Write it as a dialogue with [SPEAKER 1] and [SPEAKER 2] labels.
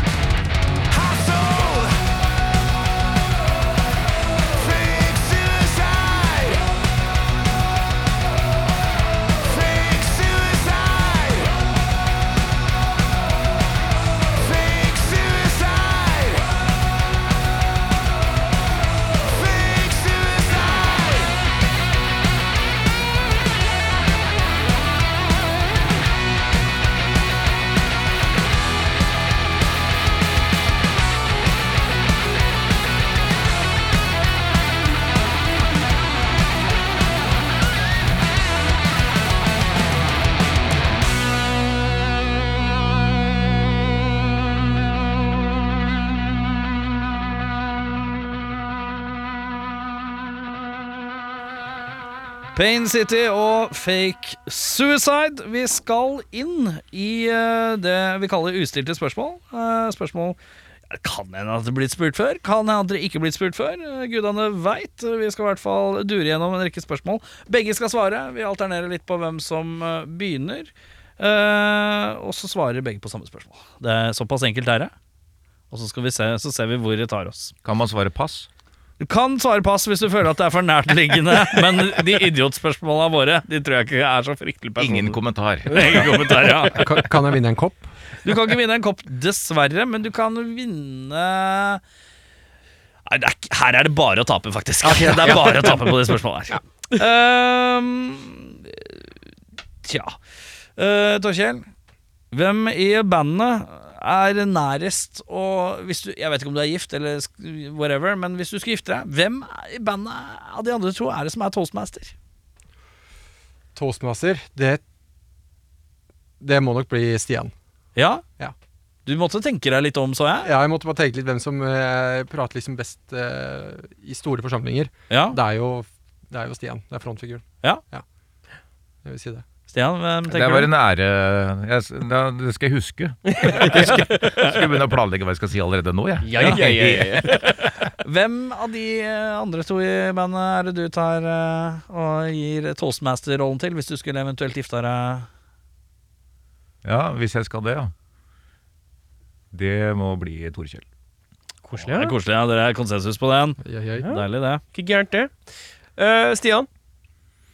[SPEAKER 1] Hot soul. Fake suicide. Fake suicide. Fake suicide. Fake suicide.
[SPEAKER 2] Pain City og Fake Suicide. Vi skal inn i eh, det vi kaller ustilte spørsmål. Eh, spørsmål kan hende at det blitt spurt før, kan hende at det ikke blitt spurt før. Eh, Gudene veit. Vi skal i hvert fall dure gjennom en rekke spørsmål. Begge skal svare. Vi alternerer litt på hvem som eh, begynner. Eh, og så svarer begge på samme spørsmål. Det er Såpass enkelt er det. Og så, skal vi se, så ser vi hvor det tar oss.
[SPEAKER 3] Kan man svare pass?
[SPEAKER 2] Du kan svare pass hvis du føler at det er for nærtliggende, men de idiotspørsmåla våre De tror jeg ikke er så fryktelig personlige.
[SPEAKER 3] Ingen kommentar.
[SPEAKER 2] Ingen kommentar, ja.
[SPEAKER 4] Kan, kan jeg vinne en kopp?
[SPEAKER 2] Du kan ikke vinne en kopp, dessverre, men du kan vinne Nei, det er, ikke- her er det bare å tape, faktisk. Det er bare å tape på det spørsmålet her. Ehm, tja uh, Torkjell, hvem i bandet er nærest og hvis du, Jeg vet ikke om du er gift, eller sk- whatever, men hvis du skal gifte deg, hvem i bandet av de andre to er det som er toastmaster?
[SPEAKER 4] Toastmaster, det Det må nok bli Stian.
[SPEAKER 2] Ja?
[SPEAKER 4] Ja.
[SPEAKER 2] Du måtte tenke deg litt om, så jeg.
[SPEAKER 4] Ja, jeg måtte bare tenke litt hvem som eh, prater liksom best eh, i store forsamlinger.
[SPEAKER 2] Ja,
[SPEAKER 4] Det er jo, det er jo Stian. Det er frontfiguren.
[SPEAKER 2] Ja.
[SPEAKER 4] Jeg vil si det.
[SPEAKER 2] Stian, hvem tenker
[SPEAKER 3] Det var
[SPEAKER 2] du?
[SPEAKER 3] en ære jeg, s- da, Det skal jeg huske. Jeg skal, skal begynne å planlegge hva jeg skal si allerede nå, jeg.
[SPEAKER 5] Ja, ja, ja, ja, ja.
[SPEAKER 2] Hvem av de eh, andre to i bandet er det du tar eh, og gir toastmaster-rollen til, hvis du skulle eventuelt gifta deg?
[SPEAKER 3] Ja, Hvis jeg skal det, ja. Det må bli Torkjell.
[SPEAKER 5] Koselig,
[SPEAKER 2] Det
[SPEAKER 5] ja.
[SPEAKER 2] er koselig, ja. Dere er konsensus på den.
[SPEAKER 4] Oi, oi, oi.
[SPEAKER 5] Ja.
[SPEAKER 2] Deilig, det.
[SPEAKER 5] Ikke gærent, det. Eh, Stian,